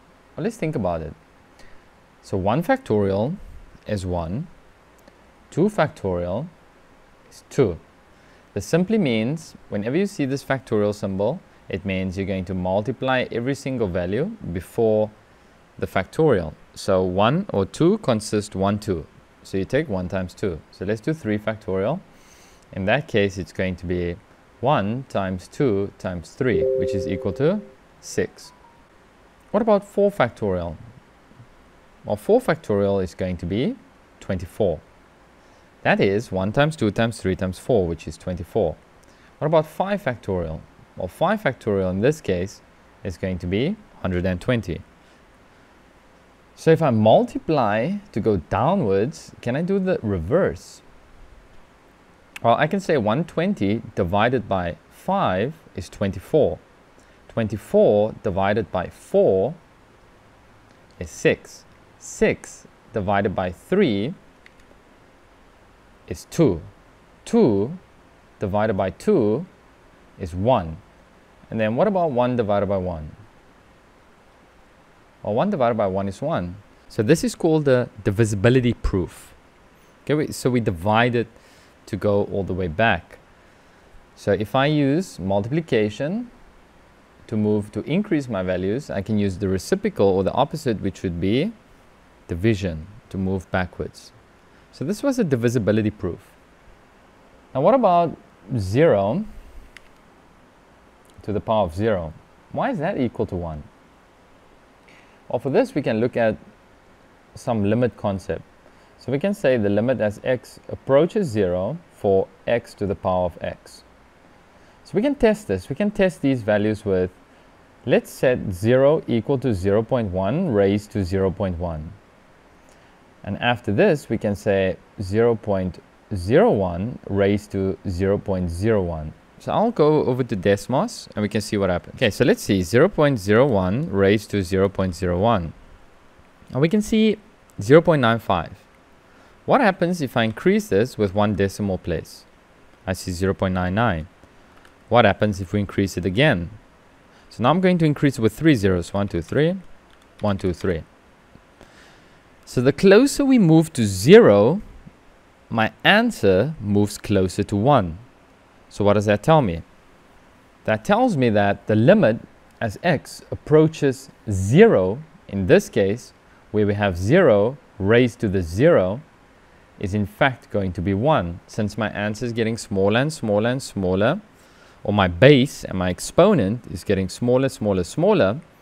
Well, let's think about it. So 1 factorial is 1, 2 factorial is 2. This simply means whenever you see this factorial symbol, it means you're going to multiply every single value before the factorial. So 1 or 2 consists 1, 2. So you take 1 times 2. So let's do 3 factorial. In that case, it's going to be 1 times 2 times 3, which is equal to 6. What about 4 factorial? Well, 4 factorial is going to be 24. That is 1 times 2 times 3 times 4, which is 24. What about 5 factorial? Well, 5 factorial in this case is going to be 120. So if I multiply to go downwards, can I do the reverse? Well, I can say 120 divided by 5 is 24. 24 divided by 4 is 6. 6 divided by 3 is 2. 2 divided by 2 is 1. And then what about 1 divided by 1? Well, 1 divided by 1 is 1. So this is called the divisibility proof. Okay, so we divide it to go all the way back. So if I use multiplication to move to increase my values, I can use the reciprocal or the opposite, which would be division to move backwards. So this was a divisibility proof. Now what about 0 to the power of 0? Why is that equal to 1? Well, for this we can look at some limit concept. So we can say the limit as x approaches 0 for x to the power of x. So we can test this. We can test these values with, let's set 0 equal to 0 0.1 raised to 0 0.1. And after this, we can say 0 0.01 raised to 0 0.01. So I'll go over to Desmos and we can see what happens. Okay, so let's see 0 0.01 raised to 0 0.01. And we can see 0 0.95. What happens if I increase this with one decimal place? I see 0.99. What happens if we increase it again? So now I'm going to increase it with three zeros. One, two, three. One, two, three. So the closer we move to zero, my answer moves closer to one. So what does that tell me? That tells me that the limit as x approaches zero, in this case, where we have zero raised to the zero, is in fact going to be 1 since my answer is getting smaller and smaller and smaller or my base and my exponent is getting smaller, smaller, smaller